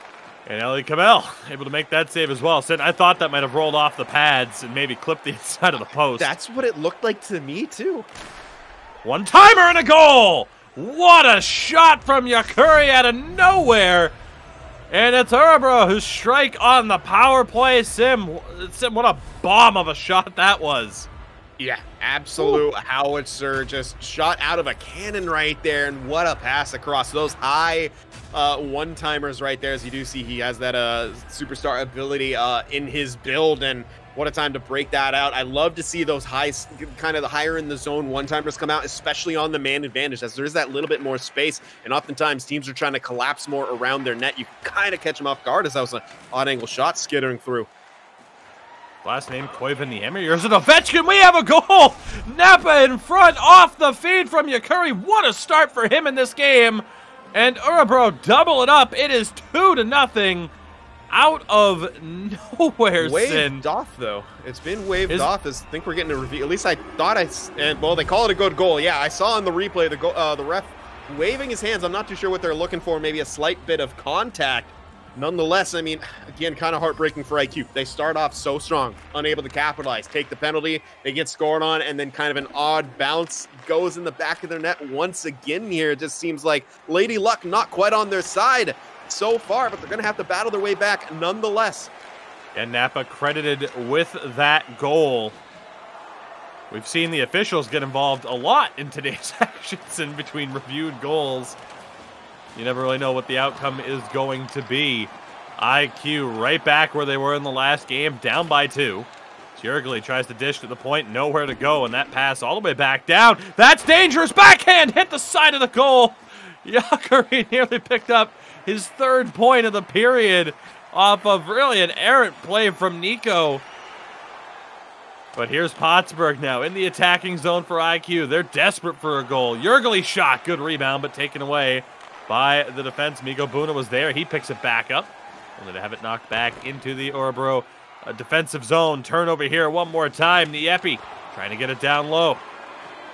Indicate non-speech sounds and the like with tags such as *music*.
And Ellie Kamel able to make that save as well. Sid, I thought that might have rolled off the pads and maybe clipped the *laughs* inside of the post. That's what it looked like to me, too. One timer and a goal! What a shot from Yakuri out of nowhere! And it's Örebro who strike on the power play. Sim, Sim, what a bomb of a shot that was. Yeah, absolute Ooh. howitzer, just shot out of a cannon right there, and what a pass across those high uh, one-timers right there. As you do see, he has that uh, superstar ability uh, in his build, and what a time to break that out. I love to see those high, kind of the higher in the zone one-timers come out, especially on the man advantage, as there's that little bit more space, and oftentimes teams are trying to collapse more around their net. You kind of catch them off guard as that was an odd-angle shot skittering through. Last name Koivan Niemi. Here's an Ovechkin. We have a goal. Napa in front off the feed from Yakuri. What a start for him in this game. And Örebro double it up. It is two to nothing. Out of nowhere, waved Sin. off though. It's been waved off. As I think we're getting a review. At least I thought I. And well, they call it a good goal. Yeah, I saw in the replay the go, uh, the ref waving his hands. I'm not too sure what they're looking for. Maybe a slight bit of contact nonetheless, I mean, again, kind of heartbreaking for IQ. They start off so strong, unable to capitalize, take the penalty, they get scored on, and then kind of an odd bounce goes in the back of their net once again here. It just seems like Lady Luck not quite on their side so far, but they're going to have to battle their way back nonetheless. And Napa credited with that goal. We've seen the officials get involved a lot in today's *laughs* actions in between reviewed goals. You never really know what the outcome is going to be. IQ right back where they were in the last game, down by two. Jurgeli tries to dish to the point, nowhere to go, and that pass all the way back down. That's dangerous. Backhand hit the side of the goal. *laughs* Yakuri nearly picked up his third point of the period off of really an errant play from Nico. But here's Pottsburg now in the attacking zone for IQ. They're desperate for a goal. Jurgeli shot, good rebound, but taken away by the defense. Migo Buna was there. He picks it back up. Only to have it knocked back into the Örebro uh, defensive zone. Turnover here one more time. Niepi trying to get it down low.